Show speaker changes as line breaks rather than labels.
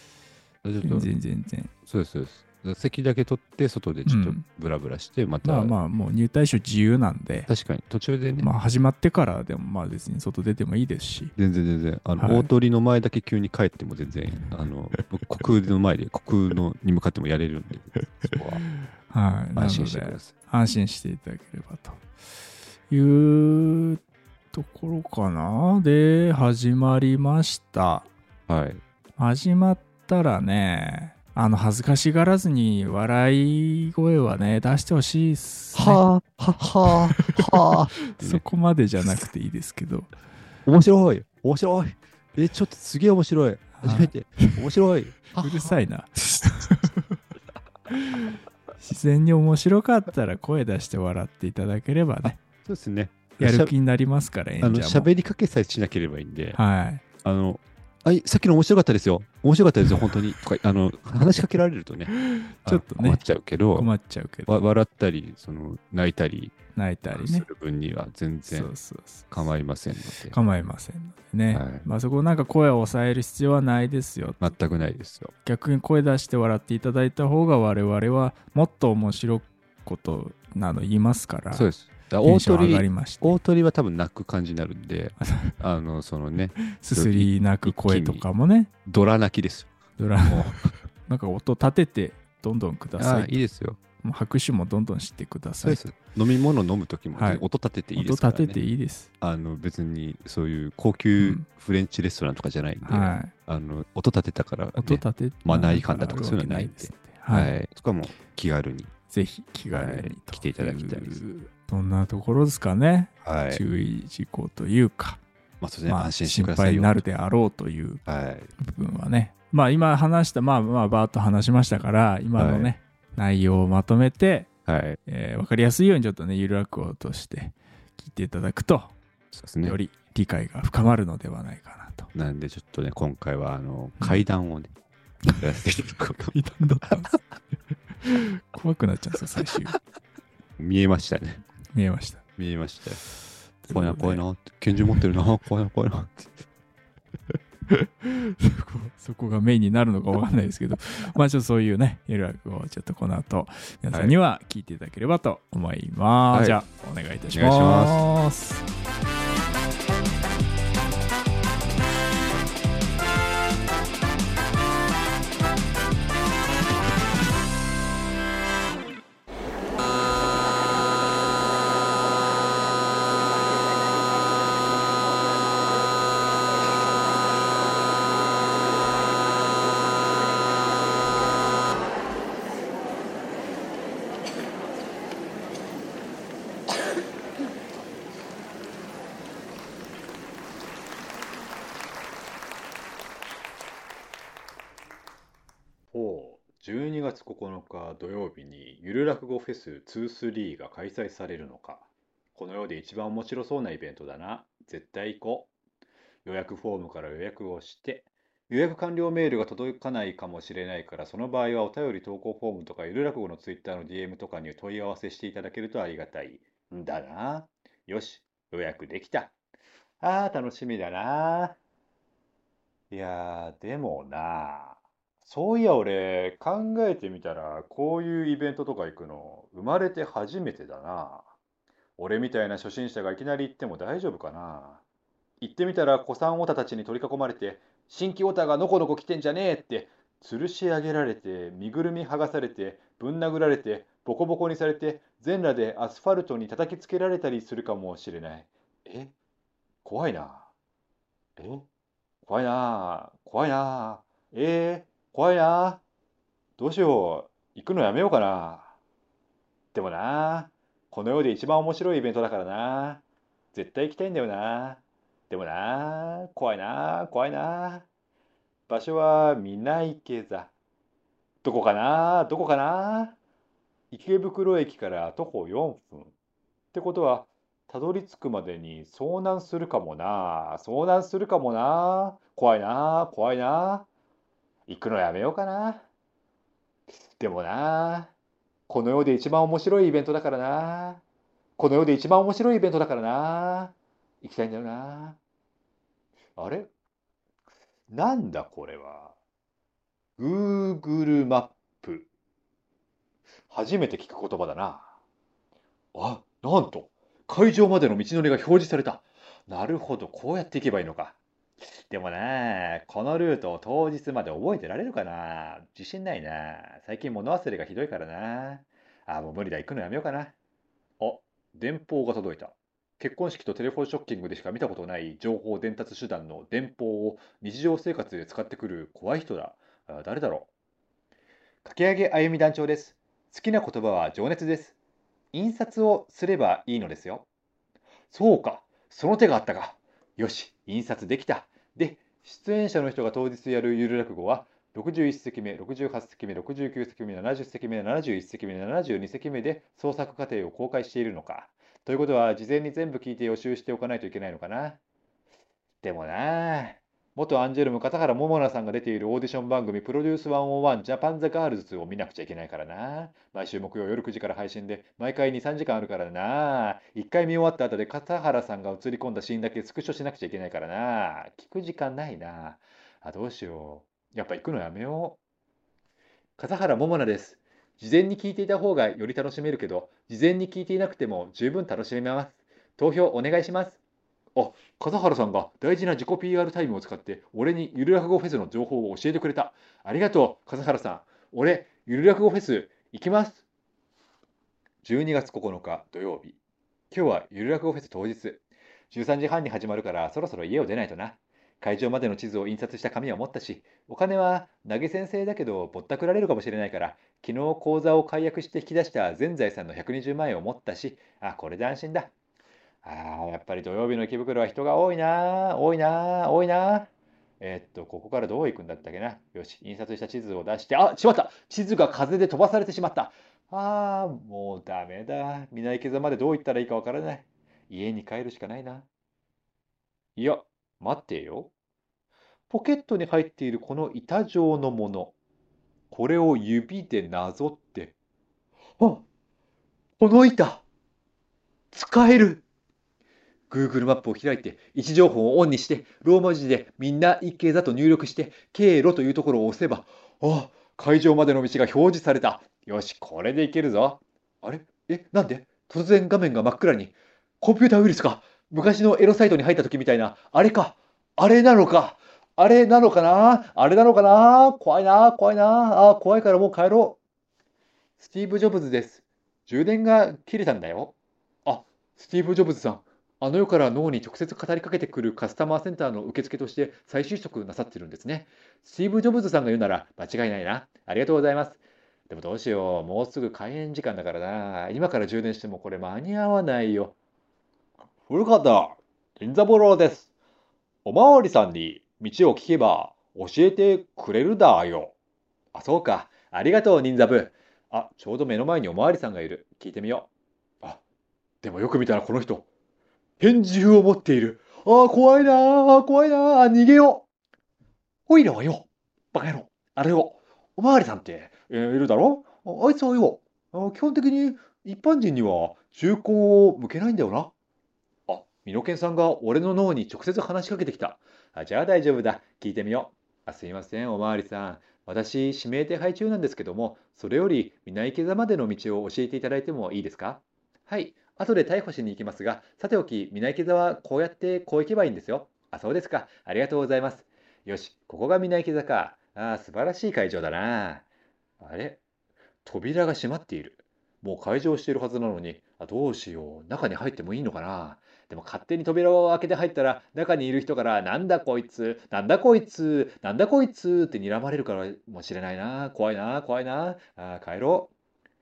に。ちょ
全
っと
然全然
そうです、そうです。だから席だけ取って、外でちょっと
うん
ブラブラして、また、
まあまあもう入退所自由なんで
確かに途中でね、
まあ始まってからでもまあ別に外出てもいいですし
全然全然、あの、
はい
大鳥の前だけ急に帰っても全然、 あの、国空の前で、国空のに向かってもやれるんで、そ こは
はいなの
安心してく
で
ださ
安心していただければというところかなで始まりました
い。はい。
始まったらねあの恥ずかしがらずに笑い声はね出してほしいっす、ね、
はあ、はあ、はあ、
そこまでじゃなくていいですけど
面白い、面白い。え、ちょっとすげえ面白い。
い
初めて、面白い。
うるさいな自然に面白かったら声出して笑っていただければね
そうですね。
やる気になりますから演
あの、
者も
喋りかけさえしなければいいんで、
はい
あの、あいさっきの面白かったですよ。面白かったですよ、本当に。とか、あの、話しかけられるとね、
ちょっとね
あ困っちゃうけど、
困っちゃうけど
わ笑ったり、その、泣いたり
泣いたり
す
ね
る分には全
そ
然
うそうそう
構いませんので、
構いませんのでね、
はい
まあ、そこなんか声を抑える必要はないですよ、
全くないですよ。
逆に声出して笑っていただいた方が我々はもっと面白いことなど言いますから
そうです。だ
テ
大
ンション上がり
鳥、
まして
大鳥は多分泣く感じになるんで、あの、そのね、
すすり泣く声とかもね
ドラ泣きですよ。
ドラ
もう
なんか音立ててどんどんくだ
あ
さ
あ
い
いいですよ。
もう拍手もどんどんしてくだ
そ
さ
う
い
です。飲み物飲むときも、
はい
音立てていい
音
ですから、
立
ね。
てていいです、
あの、別に、そういう高
う
級
ん
フレンチレストランとかじゃないんで、
はい
あの、音立てたから、ね、
音立て
マナー違反だとかそういうのはないんで
ですっては
はいい。とかも気軽に。
ぜひ気軽
はい
にとう
来ていただきたいです
そんなところですかね
は
注意事項というか、
まあ、そうですね、
まあ
安心して
心
くださ
配
い
に
よ。
なるであろうという
はい。
部分はね、まあ今話した、まあまあバーッと話しましたから、今のね、内容をまとめて、
はい。
え分かりやすいようにちょっとね、ゆるらくをとして聞いていただくと、
そうですね
よ。り理解が深まるのではないかなと。
なんで、ちょっとね、今回は、あの、階段をね、やらせていただく こと
いたんだったん です怖くなっちゃうんですよ、最終。
見えましたね。
見えました。
見えましたよ。怖いな、怖いな。拳銃持ってるな、怖いな、怖いな。
そこそこがメインになるのかわかんない ですけど、まあちょっとそういうね、ゆるらくをちょっとこの後、皆さんには聞いていただければと思います。
はい
じゃあ、お願いいたし
お願いし
ます。
「を12月9日土曜日にゆる落語フェス23が開催されるのか。この世で一番面白そうなイベントだな。絶対行こう。予約フォームから予約をして、予約完了メールが届かないかもしれないから、その場合はお便り投稿フォームとか、ゆる落語のツイッターの DM とかに問い合わせしていただけるとありがたい。んだな。よし、予約できた。ああ、楽しみだな。いやー、でもな。そういや、俺、考えてみたら、こういうイベントとか行くの、生まれて初めてだな。俺みたいな初心者がいきなり行っても大丈夫かな。行ってみたら、古参オタたちに取り囲まれて、新規オタがのこのこ来てんじゃねえって、吊るし上げられて、身ぐるみ剥がされて、ぶん殴られて、ボコボコにされて、全裸でアスファルトに叩きつけられたりするかもしれない。え怖いな。え怖いな。怖いな。えー、怖いな。どうしよう。行くのやめようかな。でもな、この世で一番面白いイベントだからな。絶対行きたいんだよな。でもな、怖いな、怖いな。場所は皆池座。どこかな、どこかな。池袋駅から徒歩4分。ってことは、たどり着くまでに遭難するかもな、遭難するかもな。怖いな、怖いな。行くのやめようかな。でもな、この世で一番面白いイベントだからな。この世で一番面白いイベントだからな。行きたいんだよな。あれなんだこれは。Google マップ。初めて聞く言葉だな。あ、なんと、会場までの道のりが表示された。なるほど、こうやって行けばいいのか。でもな、このルートを当日まで覚えてられるかな。自信ないな。最近物忘れがひどいからな。あ、もう無理だ、行くのやめようかな。あ、電報が届いた。結婚式とテレフォンショッキングでしか見たことない情報伝達手段の電報を日常生活で使ってくる怖い人だ。あ誰だろう。かき上げあゆみ団長です。好きな言葉は情熱です。印刷をすればいいのですよ。そうか、その手があったか。よし、印刷できた。で、出演者の人が当日やるゆる落語は、61席目、68席目、69席目、70席目、71席目、72席目で創作過程を公開しているのか。ということは、事前に全部聞いて予習しておかないといけないのかな。でもなあ、元アンジェルム片原桃奈さんが出ているオーディション番組、プロデュース101ジャパンザガールズを見なくちゃいけないからな。毎週木曜夜9時から配信で、毎回2、3時間あるからな。1回見終わった後で片原さんが映り込んだシーンだけスクショしなくちゃいけないからな。聞く時間ないな。あ、どうしよう。やっぱ行くのやめよう。笠原桃奈です。事前に聞いていた方がより楽しめるけど、事前に聞いていなくても十分楽しめます。投票お願いします。あ、笠原さんが大事な自己 PR タイムを使って、俺にゆる落語フェスの情報を教えてくれた。ありがとう、笠原さん。俺、ゆる落語フェス行きます。12月9日土曜日。今日はゆる落語フェス当日。13時半に始まるからそろそろ家を出ないとな。会場までの地図を印刷した紙は持ったし、お金は投げ先生だけどぼったくられるかもしれないから、昨日口座を解約して引き出した全財産の120万円を持ったし、あ、これで安心だ。あーやっぱり土曜日の池袋は人が多いな、多いな、多いな。えーっと、ここからどう行くんだったっけな。よし、印刷した地図を出して、あ、しまった地図が風で飛ばされてしまった。あー、もうダメだ。皆池座までどう行ったらいいかわからない。家に帰るしかないな。いや、待てよ。ポケットに入っているこの板状のもの。これを指でなぞって。あ、この板、使える。Google マップを開いて、位置情報をオンにして、ローマ字でみんな池座と入力して、経路というところを押せば、あ、会場までの道が表示された。よし、これでいけるぞ。あれえ、なんで突然画面が真っ暗に。コンピューターウイルスか昔のエロサイトに入った時みたいな、あれかあれなのかあれなのかなあれなのかな怖いな、怖いな。あー、怖いからもう帰ろう。スティーブ・ジョブズです。充電が切れたんだよ。あ、スティーブ・ジョブズさん。あの世から脳に直接語りかけてくるカスタマーセンターの受付として再就職なさってるんですね。スティーブ・ジョブズさんが言うなら間違いないな。ありがとうございます。でもどうしよう。もうすぐ開演時間だからな。今から充電してもこれ間に合わないよ。古方、銀座ボローです。おまわりさんに道を聞けば教えてくれるだよ。ああ、そうか。ありがとう、忍者部。あ、ちょうど目の前におまわりさんがいる。聞いてみよう。あ、でもよく見たらこの人。拳銃を持っている。ああ、怖いなあ、怖いなあ、逃げよう。おいらはよ、バカ野郎、あれよ、おまわりさんって、えーいるだろああいつはよ、あ基本的に一般人には銃口を向けないんだよな。あ、ミノケンさんが俺の脳に直接話しかけてきた。あ、じゃあ大丈夫だ。聞いてみよう。あ、すいません、おまわりさん。私、指名手配中なんですけども、それより、皆池座までの道を教えていただいてもいいですかはい、後で逮捕しに行きますが、さておき、皆池座はこうやってこう行けばいいんですよ。あ、そうですか。ありがとうございます。よし、ここが皆池座か。ああ、素晴らしい会場だな。あれ扉が閉まっている。もう開場しているはずなのに、あ、どうしよう。中に入ってもいいのかな。でも勝手に扉を開けて入ったら中にいる人から「なんだこいつなんだこいつなんだこいつ」って睨まれるからもしれないな怖いな怖いなあー帰ろう